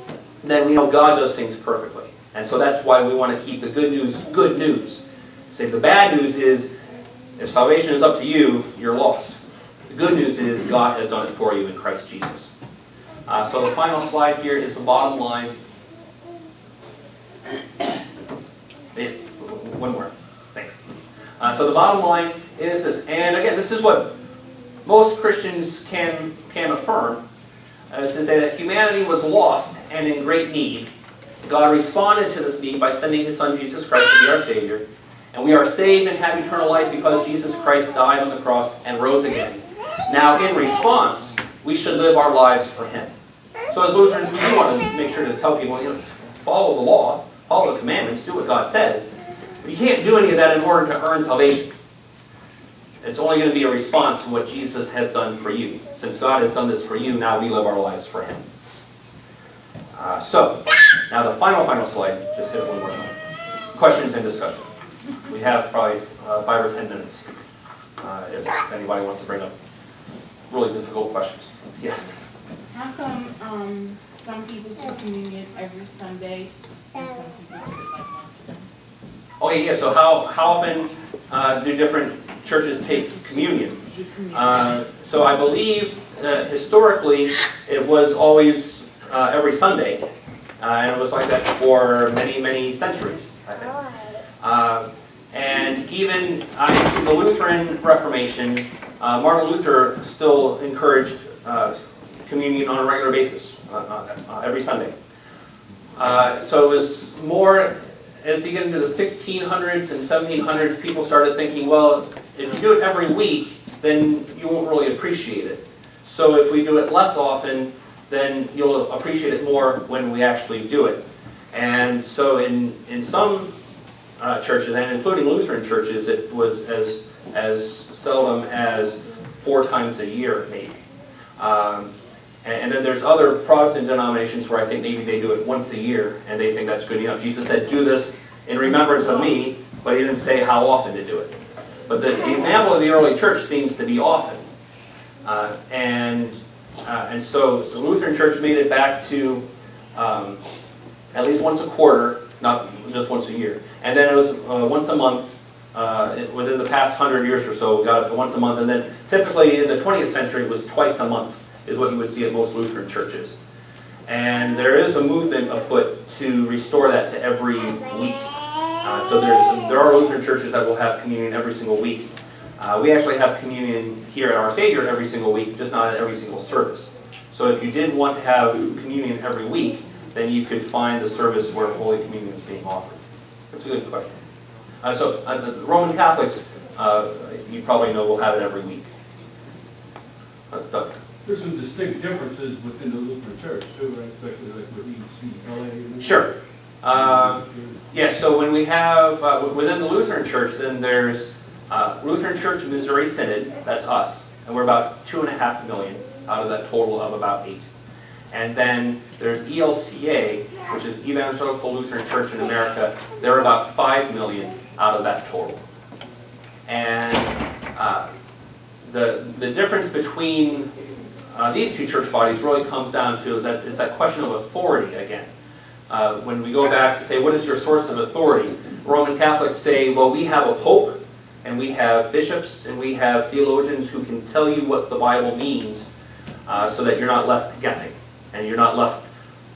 then we know God does things perfectly. And so that's why we want to keep the good news good news. Say the bad news is if salvation is up to you, you're lost. The good news is God has done it for you in Christ Jesus. Uh, so the final slide here is the bottom line. One more. Thanks. Uh, so the bottom line is this, and again, this is what most Christians can can affirm, uh, to say that humanity was lost and in great need. God responded to this need by sending His Son Jesus Christ to be our Savior, and we are saved and have eternal life because Jesus Christ died on the cross and rose again. Now, in response, we should live our lives for Him. So, as Lutherans, we do want to make sure to tell people, you know, follow the law, follow the commandments, do what God says. But you can't do any of that in order to earn salvation. It's only going to be a response to what Jesus has done for you. Since God has done this for you, now we live our lives for Him. Uh, so, now the final, final slide. Just hit it one more time. Questions and discussion. We have probably uh, five or ten minutes uh, if anybody wants to bring up really difficult questions. Yes? How come um, some people do communion every Sunday and some people do it like once a? Okay, yeah, so how, how often uh, do different churches take communion? Uh, so I believe uh, historically it was always uh, every Sunday, uh, and it was like that for many, many centuries, I think. Uh, and even in the Lutheran Reformation, uh, Martin Luther still encouraged communion on a regular basis, every Sunday. So it was more, as you get into the 1600s and 1700s, people started thinking, well, if you do it every week, then you won't really appreciate it. So if we do it less often, then you'll appreciate it more when we actually do it. And so in, in some uh, churches, and including Lutheran churches, it was as, as seldom as four times a year, maybe. Um, and, and then there's other Protestant denominations where I think maybe they do it once a year, and they think that's good enough. Jesus said, do this in remembrance of me, but he didn't say how often to do it. But the, the example of the early church seems to be often. Uh, and, uh, and so, so Lutheran church made it back to um, at least once a quarter, not just once a year. And then it was uh, once a month. Uh, it- within the past hundred years or so, got up to once a month. And then typically in the 20th century, it was twice a month, is what you would see at most Lutheran churches. And there is a movement afoot to restore that to every week. Uh, so there's, there are Lutheran churches that will have communion every single week. Uh, we actually have communion here at Our Savior every single week, just not at every single service. So if you did want to have communion every week, then you could find the service where Holy Communion is being offered. That's a good question. Uh, so uh, the Roman Catholics, uh, you probably know, will have it every week. Uh, Doug? There's some distinct differences within the Lutheran church too, right, especially like with ELCA. Sure. Uh, Yeah, so when we have, uh, within the Lutheran Church, then there's uh, Lutheran Church Missouri Synod, that's us, and we're about two and a half million out of that total of about eight. And then there's ELCA, which is Evangelical Lutheran Church in America, they're about five million out of that total. And uh, the, the difference between uh, these two church bodies really comes down to that, it's that question of authority again. Uh, when we go back to say, what is your source of authority? Roman Catholics say, well, we have a pope, and we have bishops, and we have theologians who can tell you what the Bible means, uh, so that you're not left guessing, and you're not left